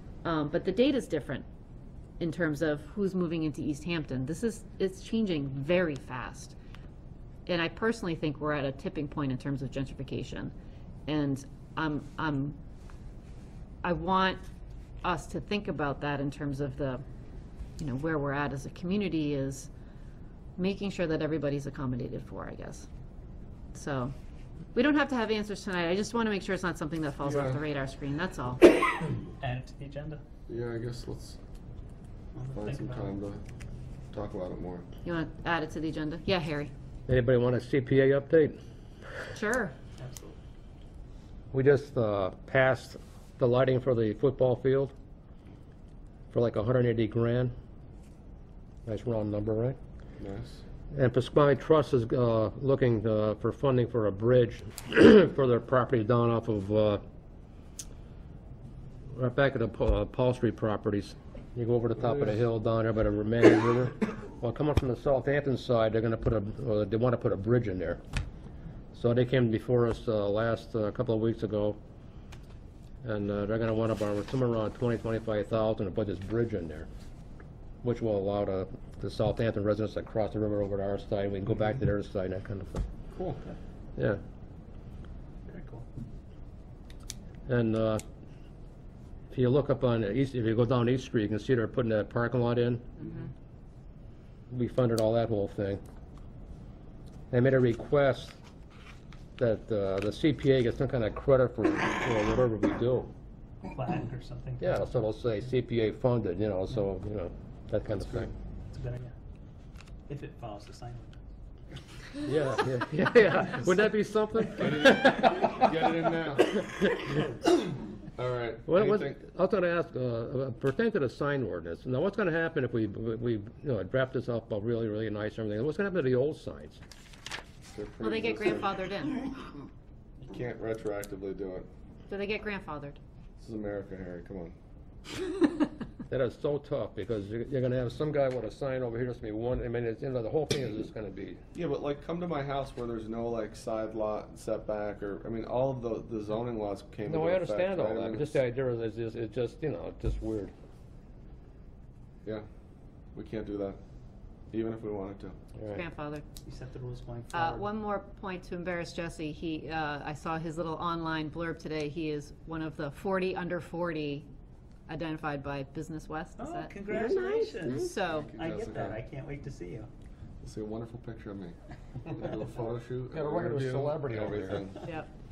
Um, but the data's different in terms of who's moving into East Hampton. This is, it's changing very fast. And I personally think we're at a tipping point in terms of gentrification. And I'm, I'm, I want us to think about that in terms of the, you know, where we're at as a community is making sure that everybody's accommodated for, I guess. So, we don't have to have answers tonight. I just want to make sure it's not something that falls off Yeah. the radar screen, that's all. add it to the agenda. Yeah, I guess let's find Think some about it. time to talk about it more. You want to add it to the agenda? Yeah, Harry. Anybody want a CPA update? Sure. Absolutely. We just uh, passed the lighting for the football field for like 180 grand. Nice round number, right? Nice. And Pasquale Trust is uh, looking uh, for funding for a bridge for their property down off of, uh, right back at the Pa- uh, Paul Street properties. You go over the top of the hill down there by the Remanian River. Well, coming from the Southampton side, they're gonna put a, uh, they wanna put a bridge in there. So they came before us uh, last, a couple of weeks ago, and uh, they're gonna wanna borrow somewhere around 20, 25,000 to put this bridge in there which will allow the, the Southampton residents that cross the river over to our side, we can go back to their side, that kind of thing. Cool. Yeah, Very cool. and, uh, if you look up on the East, if you go down East Street, you can see they're putting that parking lot in. We funded all that whole thing. They made a request that, uh, the CPA gets some kind of credit for, for whatever we do. Plaque or something. Yeah, so they'll say CPA funded, you know, so, you know, that kind of thing. It's a good idea. If it follows the sign language. Yeah, yeah, yeah, yeah, wouldn't that be something? Get it in now. All right. Well, what, anything- I was gonna ask, uh, pertaining to the sign ordinance, now what's gonna happen if we, we, you know, draft this up uh, really, really nice and everything, what's gonna happen to the old signs? they're Well, they get pre-existing. grandfathered in. You can't retroactively do it. Do they get grandfathered? This is America, Harry. Come on. That is so tough, because you're, you're gonna have some guy with a sign over here, that's gonna be one, I mean, it's, you know, the whole thing is just gonna be, Yeah, but like, come to my house where there's no like side lot setback or I mean, all of the the zoning laws came. no, into I effect, understand all right? I that, mean, but just the idea is, it's just, it's just, you know, it's just weird. Yeah, we can't do that, even if we wanted to. All right. Grandfathered. You set the rules going Uh, forward. one more point to embarrass Jesse. He, uh, I saw his little online blurb today. He is one of the forty under forty identified by Business West. Is Oh, that? congratulations. So, Thank you, I get Jessica. that. I can't wait to see you. You'll see a wonderful picture of me. I'm gonna do a photo shoot. Yeah, an we're regular interview, celebrity over here. Everything. yep.